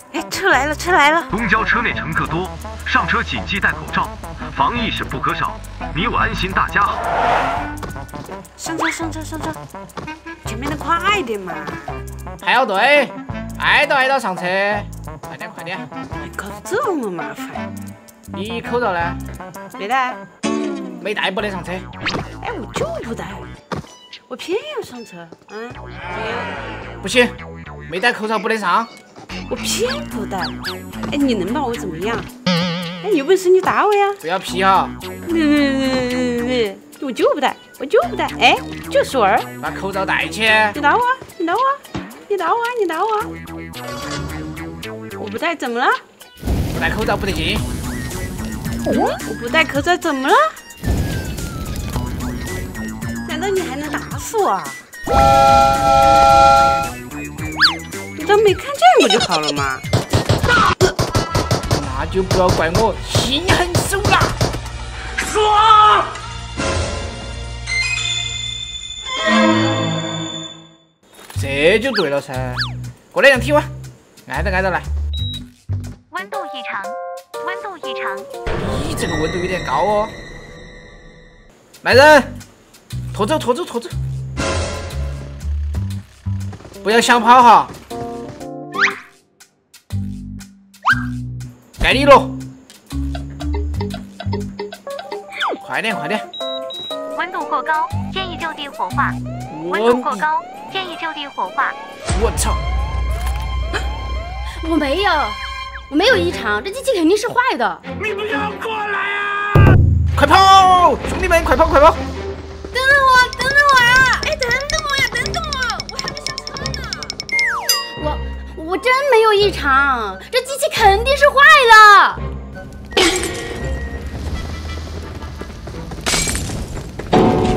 哎，车来了，车来了！公交车内乘客多，上车谨记戴口罩，防疫是不可少。你我安心，大家好。上车，上车，上车！前面的快点嘛！排好队，挨到挨到上车，快点快点！搞得这么麻烦。你口罩呢？没带。没带不能上车。哎，我就不带，我偏要上车。嗯，不行，没戴口罩不能上。我偏不戴。哎，你能把我怎么样？哎，有本事你打我呀！不要皮哈。我就不戴，我就不戴。哎，就是玩儿。把口罩戴起。你打我，你打我，你打我，你打我。我不戴怎么了？不戴口罩不得劲。我不戴口罩怎么了？难道你还能打死我？你当没看见不就好了吗。那就不要怪我心狠手辣。爽！这就对了噻。过来量体温，挨着挨着来。温度异常，温度异常。你这个温度有点高哦。来人，拖走拖走拖走，不要想跑哈。该你了，快点快点。温度过高，建议就地火化。温度过高，建议就地火化。我操！我没有，我没有异常，这机器肯定是坏的。你不要过来啊！快跑，兄弟们，快跑快跑！我真没有异常，这机器肯定是坏了。